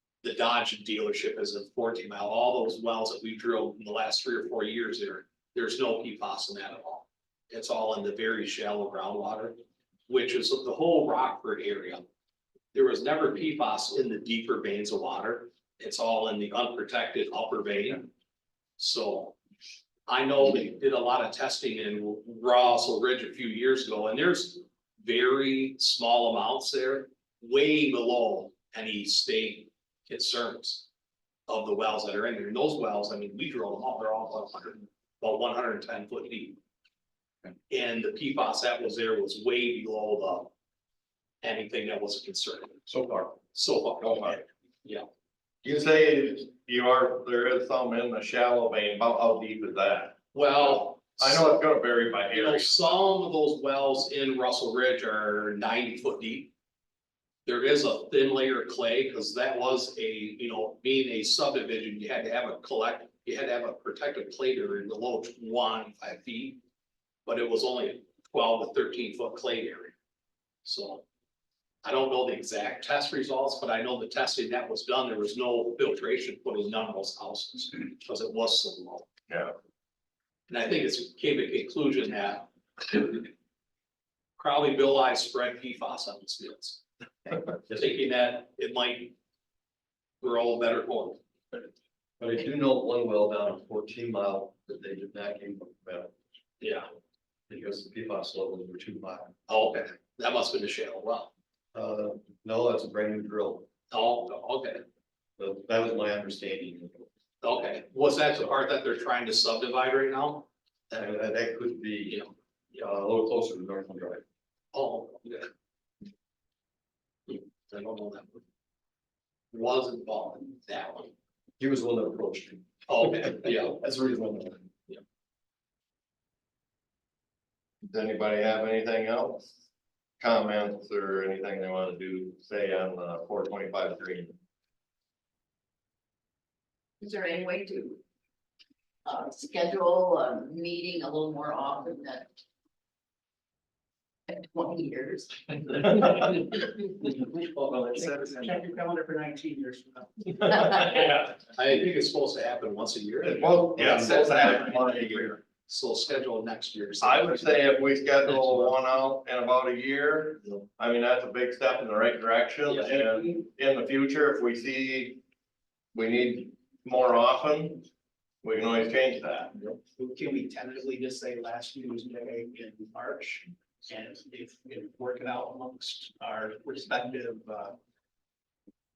The Dodge dealership is a fourteen mile, all those wells that we drilled in the last three or four years there, there's no PFAS in that at all. It's all in the very shallow groundwater, which is the whole Rockford area. There was never PFAS in the deeper veins of water, it's all in the unprotected upper vein. So I know they did a lot of testing in Russell Ridge a few years ago, and there's very small amounts there, way below any state concerns of the wells that are in there. And those wells, I mean, we drilled them all, they're all about hundred, about one hundred and ten foot deep. And the PFAS that was there was way below the anything that was a concern so far. so Oh, far. my. You say you are, there is some in the shallow vein, how, how deep is that? Well. I know it's gonna vary by You know, area, some of those wells in Russell Ridge are ninety foot deep. There is a thin layer of clay, because that was a, you know, being a subdivision, you had to have a collect, you had to have a protective clay area below one, five feet. But it was only a twelve to thirteen foot clay area. So. I don't know the exact test results, but I know the testing that was done, there was no filtration put in none of those houses, because it was so low. yeah, And I think it's came to conclusion that. Probably Bill I spread PFAS on his fields. Thinking that it might. grow better corn. But I do know one well down at fourteen mile that they did not give them well, Yeah. because the PFAS levels were too high. Oh, Okay, that must have been a shale well. Uh, no, that's a brand new drill, Oh, okay, but that was my understanding. okay. Was that the part that they're trying to subdivide right now? That, that- that could You be, know, uh, a little closer to Northland Drive. oh, yeah. I don't know that one. Was involved in that one. He was the one that approached me. Okay, yeah. That's the reason. why I'm- does anybody have anything else? Comments or anything they wanna do, say on the four twenty-five three? Is there any way to uh, schedule a meeting a little more often than than twenty years? Check your calendar for nineteen years from now. I think it's supposed to happen once a year, Well, yeah, since I have one a year. so schedule next year. I would say if we schedule one out in about a year, I mean, that's a big step in the right direction, and in the future, if we see we need more often, we can always change that. Can we tentatively just say last Tuesday in March? And if, if work it out amongst our respective, uh,